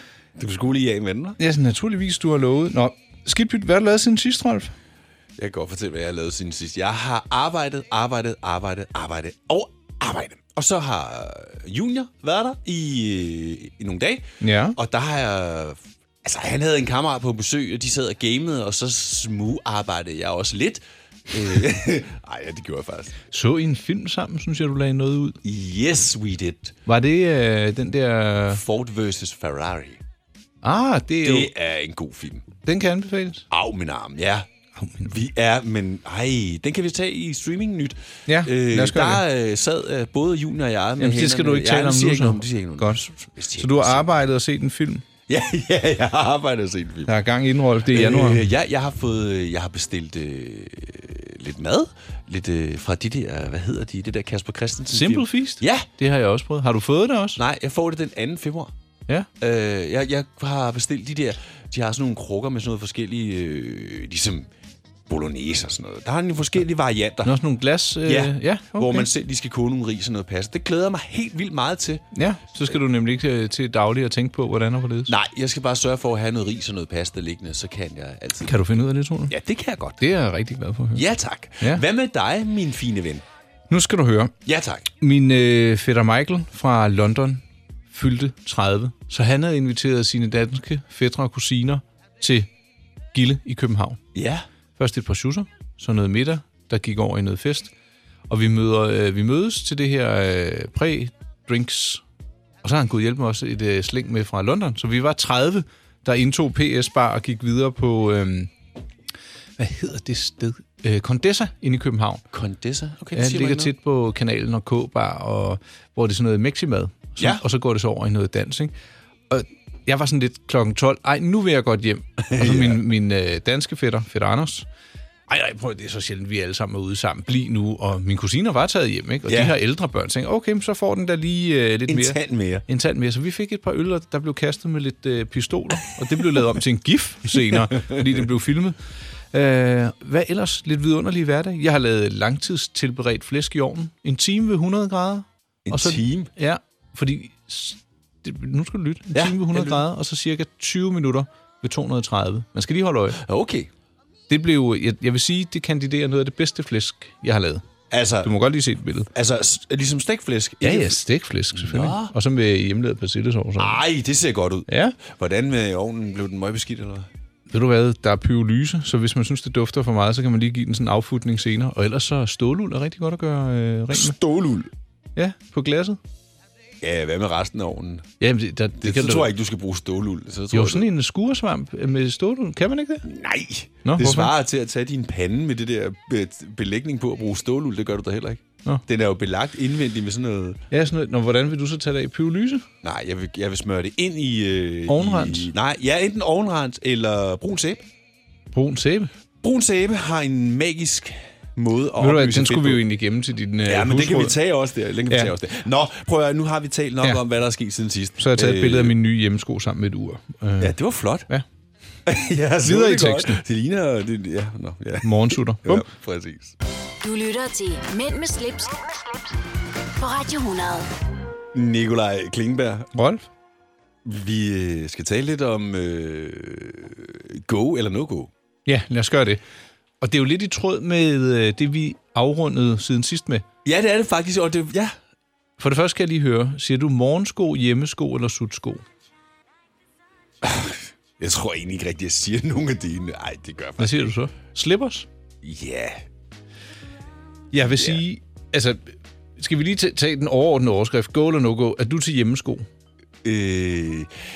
Du skulle lige af med den, hva'? Ja, så naturligvis, du har lovet. Nå, skidt pyt, hvad har du lavet siden sidst, Rolf? Jeg kan godt fortælle, hvad jeg har lavet siden sidst. Jeg har arbejdet, arbejdet, arbejdet, arbejdet og arbejdet. Og så har øh, Junior været der i, øh, i nogle dage. Ja. Og der har jeg... Altså, han havde en kammerat på besøg, og de sad og gamede, og så smugarbejdede jeg også lidt. Øh, Ej, ja, det gjorde jeg faktisk. Så I en film sammen, synes jeg, du lagde noget ud. Yes, we did. Var det øh, den der... Ford vs. Ferrari. Ah, det er jo... Det er en god film. Den kan anbefales. Af min arm, ja. min Vi er, men ej, den kan vi tage i streaming nyt. Ja, lad os gøre Der øh, sad øh, både Junior og jeg med Jamen, det skal hænderne- du ikke tale Ja, om de siger nu, ikke så. noget om- de siger ikke noget om- Godt. Hvis de Så du har ikke- arbejdet og set en film? Ja, ja, jeg har arbejdet og set en film. Der er gang inden, Rolf. Det er januar. Øh, jeg, jeg har fået, øh, jeg har bestilt øh, lidt mad, lidt øh, fra de der, hvad hedder de, det der Kasper Christensen Simple firma. Feast? Ja, Det har jeg også prøvet. Har du fået det også? nej, jeg får det den 2. februar. Ja. Øh, jeg, jeg har bestilt de der, de har sådan nogle krukker med sådan noget forskellige, øh, ligesom bolognese og sådan noget. Der har nogle forskellige varianter. Der er også nogle glas... Øh, Ja, ja okay. hvor man selv lige skal koge nogle ris og noget pasta. Det glæder jeg mig helt vildt meget til. Ja, så skal du nemlig ikke øh, til daglig at tænke på, hvordan og hvorledes. Nej, jeg skal bare sørge for at have noget ris og noget pasta liggende, så kan jeg altid. Kan du finde ud af det, Tone? Ja, det kan jeg godt. Det er jeg rigtig glad for at høre. Ja, tak. Ja. Hvad med dig, min fine ven? Nu skal du høre. Ja, tak. Min øh, fætter Michael fra London fyldte 30, så han havde inviteret sine danske fætter og kusiner til Gille i København. Ja. Først et par schusser, så noget middag, der gik over i noget fest. Og vi, møder, øh, vi mødes til det her øh, præ-drinks. Og så har han gået hjælpe mig også et øh, sling med fra London. Så vi var 30, der indtog PS-bar og gik videre på, øh, hvad hedder det sted? Øh, Condessa inde i København. Condessa? Ja, Okay, det det siger mig ligger ikke tit på kanalen og K-bar, og, hvor det er sådan noget meximad. Så, Ja. Og så går det så over i noget dans, ikke? Og jeg var sådan lidt klokken 12. Ej, nu vil jeg godt hjem. Og så min, min øh, danske fætter, fætter Anders. Ej, nej, prøv at- det er så sjældent, vi alle sammen er ude sammen. Bliv nu. Og mine kusiner var taget hjem, ikke? Og Ja. de her ældre børn tænkte, okay, men så får den da lige øh, lidt noget. mere. En tand mere. En tand mere. Så vi fik et par øl, og der blev kastet med lidt øh, pistoler. Og det blev lavet om til en gif senere, fordi det blev filmet. Øh, hvad ellers? Lidt vidunderlig hverdag. Jeg har lavet langtidstilberedt flæsk i ovnen. En time ved 100 grader. En Og så- time. Ja, fordi... s- Det, nu skal du lytte. En Ja, ja, time ved jeg 100 lytter. grader, og så cirka 20 minutter ved 230. Man skal lige holde øje. Okay. Det blev, jeg, jeg vil sige, det kandiderer noget af det bedste flæsk, jeg har lavet. Altså, Du må godt lige se et billede. altså s- ligesom stikflæsk. Ja, ja, stikflæsk selvfølgelig. Nå. Og så med hjemmelavet persillesovs. over. Ej, det ser godt ud. Ja. Hvordan med ovnen? Blev den møgbeskidt, eller hvad? Ved du hvad, der er pyrolyse, så hvis man synes, det dufter for meget, så kan man lige give den sådan en affutning senere. Og ellers så er ståluld er rigtig godt at gøre øh, rent med. Stålul. Ja, på glasset. Ja, hvad med resten af ovnen? Det, Jamen, det, der, det, det kan så du- tror jeg ikke, du skal bruge stålul. Så tror Jo, jeg, sådan en skuresvamp med ståluld. Kan man ikke det? Nej, Nå, Nå, det hvorfor? svarer til at tage din pande med det der be- belægning på at bruge stålul. Det gør du da heller ikke. Nå. Den er jo belagt indvendigt med sådan noget... Ja, sådan noget. Nå, hvordan vil du så tage det af? Pyrolyse? Nej, jeg vil, jeg vil smøre det ind i... Øh, Ovnrens? I, nej, ja, enten ovnrens eller brun sæbe. Brun sæbe? Brun sæbe har en magisk måde at Ved du hvad, opløse den skulle vi jo fedt på. egentlig gemme til din øh, Ja, men det kan vi husråd. tage også der. Den kan vi Ja. tage også der. Nå, prøv at høre, nu har vi talt nok Ja. ja. om, hvad der er sket siden sidst. Så har jeg taget et Øh, billede af min nye hjemmesko sammen med et ur. Øh, Ja, det var flot. Ja. ja, så Videre det i godt. teksten. Det ligner... Det, ja, nå, ja. Morgensutter. Bum. ja, præcis. Du lytter til Mænd med slips, Mænd med slips. på Radio 100. Nikolaj Klingberg, Rolf? Vi øh, skal tale lidt om øh, go eller no-go. Ja, lad os gøre det. Og det er jo lidt i tråd med øh, det, vi afrundede siden sidst med. Ja, det er det faktisk. Og det, ja. For det første skal jeg lige høre, siger du morgensko, hjemmesko eller sutsko? Jeg tror egentlig ikke rigtigt, jeg siger nogen af dine. Nej, det gør jeg Hvad faktisk. siger du så? Slippers? Ja. Jeg vil sige, altså, skal vi lige ta- tage den overordnede overskrift, go eller no-go, er du til hjemmesko? Øh,